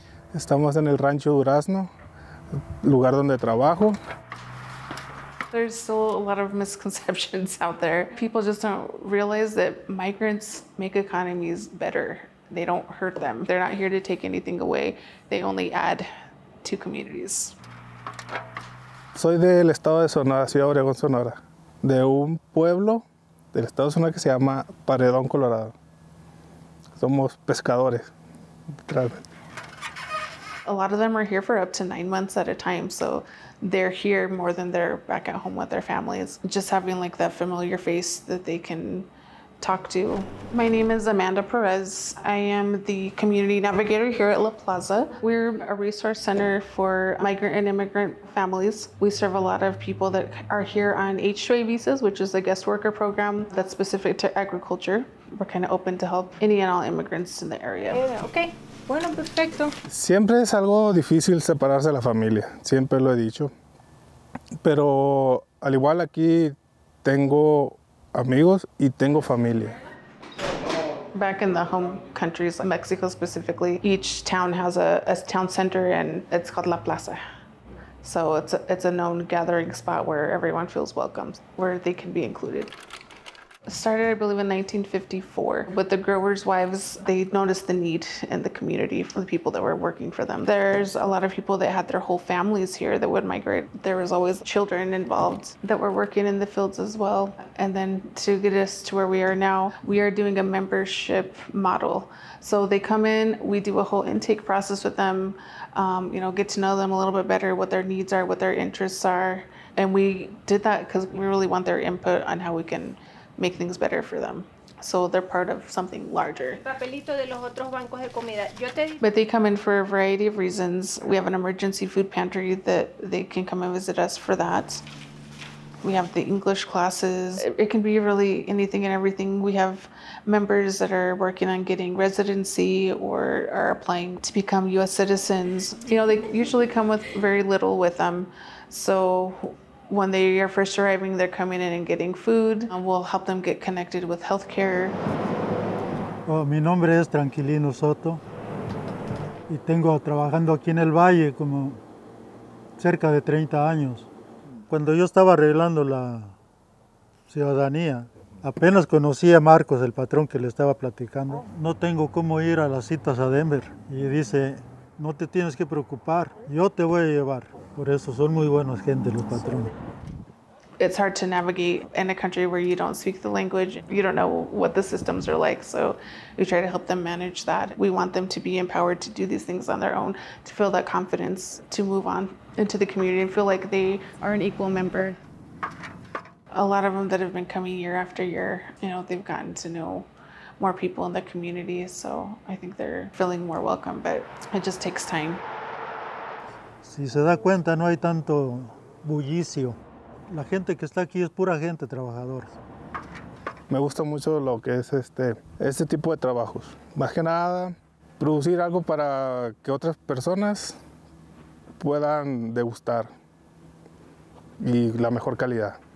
Estamos en el rancho Durazno, lugar donde trabajo. There's still a lot of misconceptions out there. People just don't realize that migrants make economies better. They don't hurt them. They're not here to take anything away. They only add to communities. Soy del estado de Sonora, Ciudad Obregón, Sonora, de un pueblo del estado de que se llama Paredón, Colorado. Somos pescadores. A lot of them are here for up to nine months at a time, so they're here more than they're back at home with their families. Just having like that familiar face that they can talk to. My name is Amanda Perez. I am the community navigator here at La Plaza. We're a resource center for migrant and immigrant families. We serve a lot of people that are here on H2A visas, which is a guest worker program that's specific to agriculture. We're kind of open to help any and all immigrants in the area. Eh, ok, bueno, perfecto. Siempre es algo difícil separarse de la familia, siempre lo he dicho. Pero al igual aquí tengo amigos y tengo familia. Back in the home countries, Mexico specifically, each town has a, a town center and it's called La Plaza. So it's a, it's a known gathering spot where everyone feels welcome, where they can be included. Started, I believe, in 1954. With the growers' wives, they noticed the need in the community for the people that were working for them. There's a lot of people that had their whole families here that would migrate. There was always children involved that were working in the fields as well. And then to get us to where we are now, we are doing a membership model. So they come in, we do a whole intake process with them, um, you know, get to know them a little bit better, what their needs are, what their interests are. And we did that because we really want their input on how we can make things better for them. So they're part of something larger. Papelito de los otros bancos de comida. Yo te di But they come in for a variety of reasons. We have an emergency food pantry that they can come and visit us for that. We have the English classes. It can be really anything and everything. We have members that are working on getting residency or are applying to become US citizens. You know, they usually come with very little with them. So when they are first arriving, they're coming in and getting food. And we'll help them get connected with healthcare. Oh, mi nombre es Tranquilino Soto y tengo trabajando aquí en el Valle como cerca de 30 años. Cuando yo estaba arreglando la ciudadanía, apenas conocí a Marcos, el patrón que le estaba platicando. No tengo cómo ir a las citas a Denver y dice, no te tienes que preocupar, yo te voy a llevar. Por eso son muy buenos gente los patrones. it's hard to navigate in a country where you don't speak the language. You don't know what the systems are like. So we try to help them manage that. We want them to be empowered to do these things on their own, to feel that confidence to move on into the community and feel like they are an equal member. A lot of them that have been coming year after year, you know, they've gotten to know more people in the community. So I think they're feeling more welcome, but it just takes time. Si se da cuenta, no hay tanto bullicio. La gente que está aquí es pura gente trabajadora. Me gusta mucho lo que es este, este tipo de trabajos. Más que nada, producir algo para que otras personas puedan degustar y la mejor calidad,